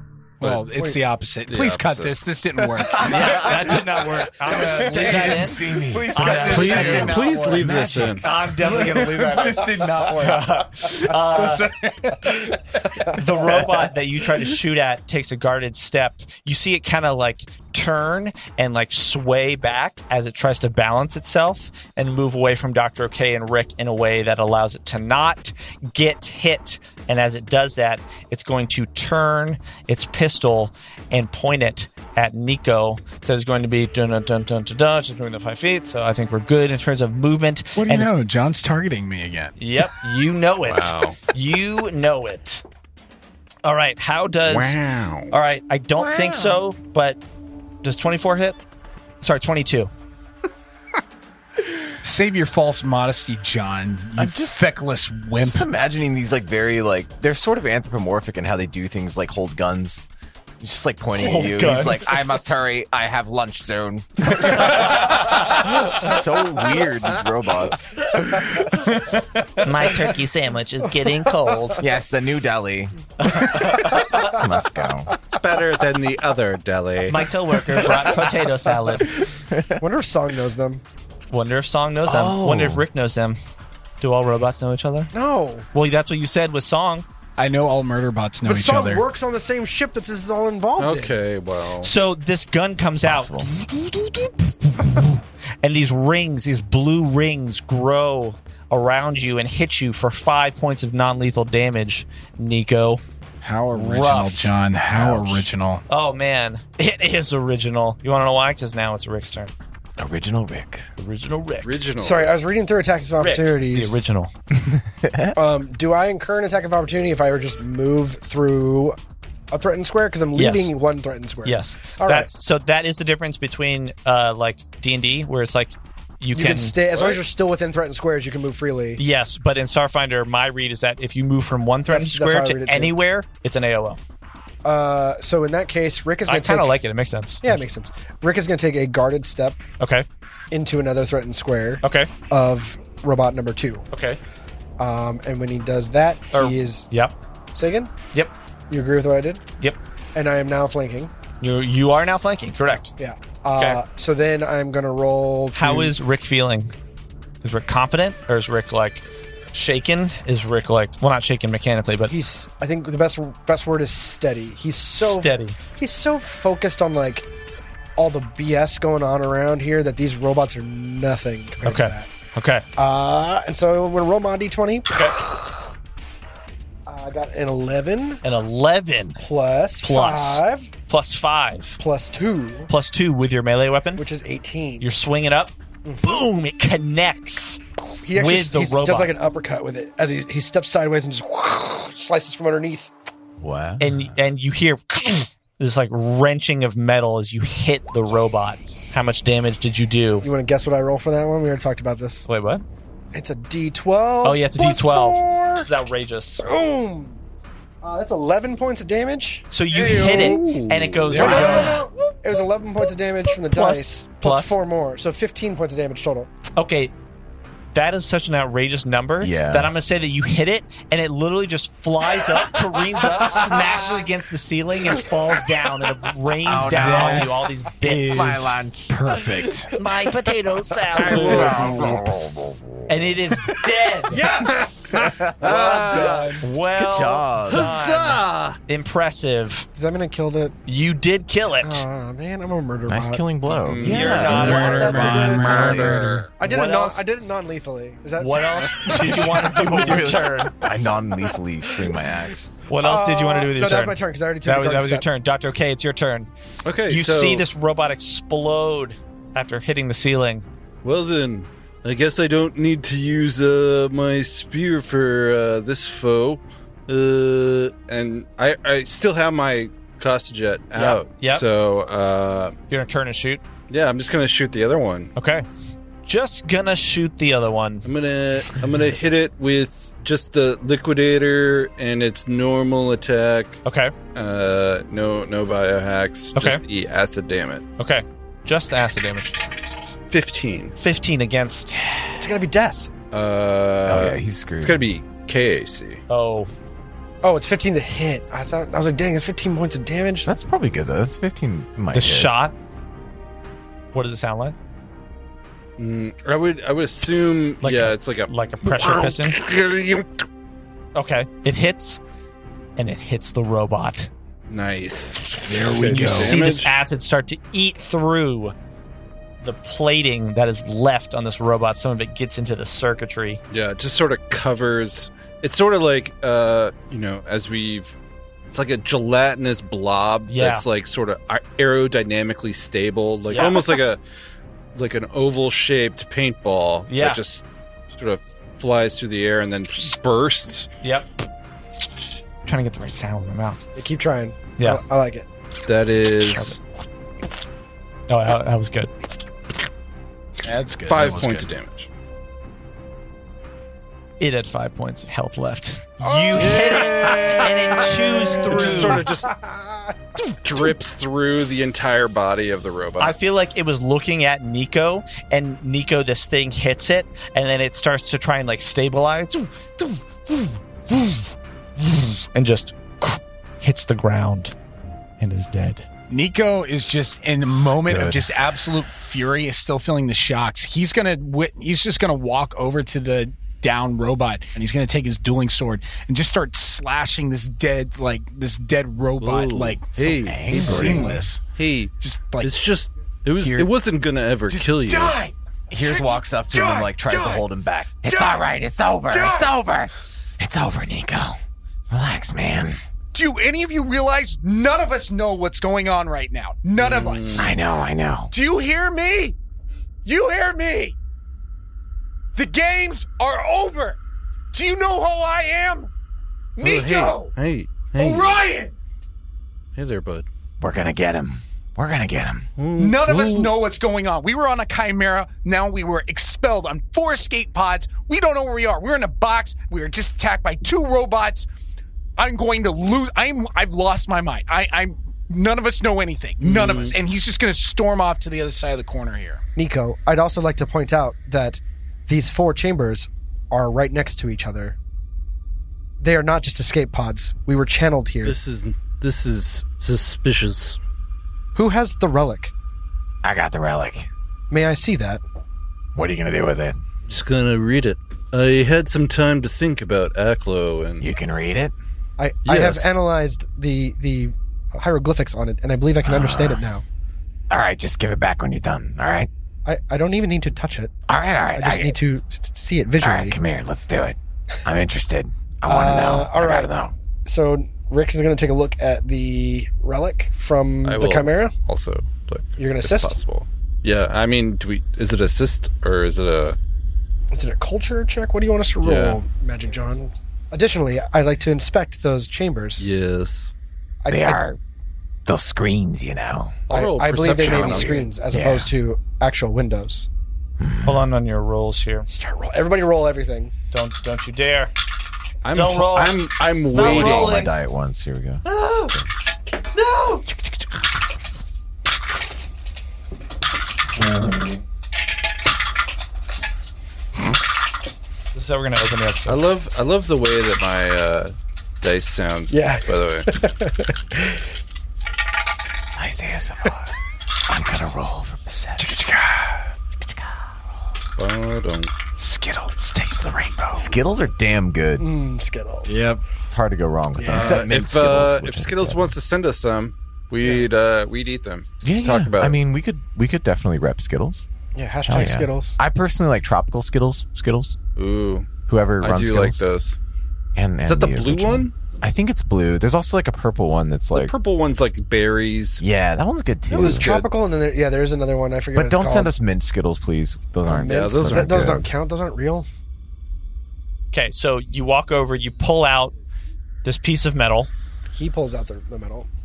Well, it's the opposite. Please cut opposite. this. This didn't work. Yeah, that did not work. I'm gonna stick that in. Please cut this Please, That did not please leave this in. I'm definitely gonna leave that. this did not work. Uh, the robot that you try to shoot at takes a guarded step. You see it kind of like turn and like sway back as it tries to balance itself and move away from Dr. OK and Rick in a way that allows it to not get hit. And as it does that, it's going to turn its pistol and point it at Nico. So it's going to be dun dun dun dun dun dun. She's moving the five feet. So I think we're good in terms of movement. What do you and it's know? John's targeting me again. Yep, you know it. Wow. You know it. All right, how does Wow. All right, I don't think so, but does 24 hit? Sorry, 22. Save your false modesty, John. You I'm just- feckless wimp. Just imagining these like very like they're sort of anthropomorphic in how they do things like hold guns. He's Just like pointing Hold at you. guns. He's like, I must hurry. I have lunch soon. so weird, these robots. My turkey sandwich is getting cold. Yes, the new deli. must go. Better than the other deli. My coworker brought potato salad. Oh. I wonder if Song knows them. Wonder if Song knows them. Wonder Oh. if Rick knows them. Do all robots know each other? No, Well, that's what you said with Song. I know all murder bots know but each Song other. works on the same ship that this is all involved in. Okay, well. So this gun comes out, Possible. and these rings, these blue rings, grow around you and hit you for five points of non-lethal damage, Nico. How original, Rough. John. How original. Oh man, it is original. You want to know why? Because now it's Rick's turn. Original Rick. Original Rick. Original. Sorry, I was reading through attacks of Rick, opportunities. The original. Um, do I incur an attack of opportunity if I were just move through a threatened square? Because I'm Yes. leaving one threatened square. Yes. All That's so. That is the difference between uh like D and D, where it's like you, You can, stay as long as you're still within threatened squares. You can move freely. Yes, but in Starfinder, my read is that if you move from one threatened That's- that's how square I to read it too. anywhere, it's an AOL. Uh, so in that case, Rick is I going to kind take. of like it. It makes sense. yeah, it makes sense. Rick is going to take a guarded step Okay. into another threatened square Okay. of robot number two. Okay. Um, and when he does that, Or- he is. Yep. Say again? Yep. You agree with what I did? Yep. And I am now flanking. You you are now flanking. Correct. Yeah. Uh, Okay. So then I'm going to roll. To, How is Rick feeling? Is Rick confident or is Rick like shaken? Is Rick like well not shaken mechanically, but he's? I think the best best word is steady. He's so Steady. He's so focused on like all the BS going on around here that these robots are nothing. Compared To okay. that. Okay. Uh, and so I'm going to roll my d20. I got an 11 An eleven plus, Plus. five plus five plus two, plus two with your melee weapon. which is 18. You're swinging up. Mm-hmm. Boom! It connects. he actually with the he robot. does like an uppercut with it as he, he steps sideways and just slices from underneath. Wow. and and you hear this like wrenching of metal as you hit the robot. How much damage did you do? You want to guess what I roll for that one? We already talked about this. Wait, what? It's a D12. Oh yeah, it's a D plus twelve. four. This is outrageous. Boom. Uh, that's 11 points of damage. So you hit it and it goes No, no, no, no, no. It was 11 points of damage from the Plus- dice, plus- plus four more. So 15 points of damage total. Okay. that is such an outrageous number Yeah. that I'm gonna say that you hit it and it literally just flies up, careens up, smashes against the ceiling, and falls down and it rains down on you all these bits. My lunch, Perfect. my potato salad, and it is dead. yes, well done. Well, Good job. done. Impressive. Does that mean I killed it? You did kill it. Aw, man, I'm a murder Nice bot. killing blow. You're not a Murder, murder murder, bot. murder. I did What it non else? I did it non lethally. Is that What fair? else did you want to do with your Really? turn? I non-lethally swing my axe. What else did you want to do with your Uh, no, turn? that was my turn because I already took That the was, guard that was your step. turn. Dr. Okay, it's your turn. Okay, you so- see this robot explode after hitting the ceiling. Well then, I guess I don't need to use uh, my spear for uh, this foe. Uh, and I, I still have my Costajet out. yeah. So, uh, You're going to turn and shoot. yeah, I'm just gonna shoot the other one. Okay. Just going to shoot the other one. I'm gonna I'm gonna hit it with just the liquidator and its normal attack. Okay. Uh, no no biohacks. Okay. Just the acid damage. Okay. Just the acid damage. Fifteen. 15 against. It's gonna be death. Uh, Oh yeah, he's screwed. it's gonna be KAC. Oh, Oh, it's 15 to hit. I thought I was like, dang, it's 15 points of damage. That's probably good though. That's 15. the Might hit. shot. What does it sound like? Mm, I would I would assume Like yeah, a- it's like a Like a pressure piston? Okay. It hits, and it hits the robot. Nice. There we You see this acid start to eat through the plating that is left on this robot. Some of it gets into the circuitry. Yeah, it just sort of covers. It's sort of like uh, you know, as we've. It's like a gelatinous blob Yeah. that's like sort of aer- aerodynamically stable, like Yeah. almost like a like an oval shaped paintball Yeah. that just sort of flies through the air and then bursts. Yep. trying to get the right sound in my mouth. Yeah, keep trying. Yeah. I, I like it. That is Oh, that, that was good. That's good. five That was points of good. damage. It had five points of health left. you hit it, and it chews through. Oh, It just sort of just drips through the entire body of the robot. I feel like it was looking at Nico, and Nico, this thing hits it, and then it starts to try and like stabilize, and just hits the ground and is dead. Nico is just in a moment of Good. just absolute fury, is still feeling the shocks. He's gonna wit- he's just gonna walk over to the down robot and he's gonna take his dueling sword and just start slashing this dead like this dead robot Ooh, like hey, so hey, seamless. hey, Just like it's just it was Here. it wasn't gonna ever kill you. die. Here's walks up to him and like tries to hold him back. It's all right. It's over. It's over. It's over, Nico. Relax, man. Do any of you realize none of us know what's going on right now? None of us. I know. I know. Do you hear me? You hear me? The games are over. Do you know who I am? Oh, Nico! Hey, hey, hey, Orion! hey there, bud. We're gonna get him. We're gonna get him. None of us know what's going on. We were on a chimera. Now we were expelled on four escape pods. We don't know where we are. We're in a box. We were just attacked by two robots. I'm going to lose. I'm. I've lost my mind. I, I'm. None of us know anything. None of us. Mm. And he's just going to storm off to the other side of the corner here. Nico, I'd also like to point out that these four chambers are right next to each other. They are not just escape pods. We were channeled here. This is this is suspicious. Who has the relic? I got the relic. May I see that? What are you gonna do with it? Just gonna read it. I had some time to think about Aklo, and You can read it. I, I have Yes. analyzed the the hieroglyphics on it, and I believe I can understand it now. All right. Just give it back when you're done. All right. I, I don't even need to touch it. All right. All I right. just need to s- s- see it visually. All right. Come here. Let's do it. I'm interested. I want to know. Uh, all I gotta right. know. So Rick is going to take a look at the relic from I the will chimera. also look. You're going to if assist. possible. Yeah, I mean, do we? Is it assist or is it a? Is it a culture check? What do you want us to roll, Yeah. Magic John? Additionally, I'd like to inspect those chambers. Yes. I, They I- are those screens, you know. I, I believe they may on be them. screens as Yeah. opposed to actual windows. Hold on on your rolls here. Start roll. Everybody roll everything. Don't don't you dare. I'm, Don't roll. I'm I'm waiting. rolling. I die at once. Here we go. is how we're gonna open the episode. I love I love the way that my uh, dice sounds. Yeah. By the way, Nice ASMR. I'm gonna roll for perception. Ba-dum. Skittles taste the rainbow. Skittles are damn good. Mm, Skittles. Yep. It's hard to go wrong with them. Uh, Except mint if Skittles. uh, which if is Skittles good. wants to send us some, we'd uh, we'd eat them. yeah, talk yeah. about. I it. mean, we could we could definitely rep Skittles. Yeah, Hell hashtag yeah. Skittles. I personally like tropical Skittles. Skittles. ooh, Whoever I runs do Skittles. like those. And, and Is that the blue original. one? I think it's blue. There's also like a purple one that's the like purple one's like berries. yeah, that one's good too. It was good. tropical, and then there, yeah, there is another one. I forget. what but it's don't called. Um, send us mint Skittles, please. Those aren't. Yeah, Mints. those Th- aren't those good. don't count. Those aren't real. Okay, so you walk over, you pull out this piece of metal. He pulls out the, the metal.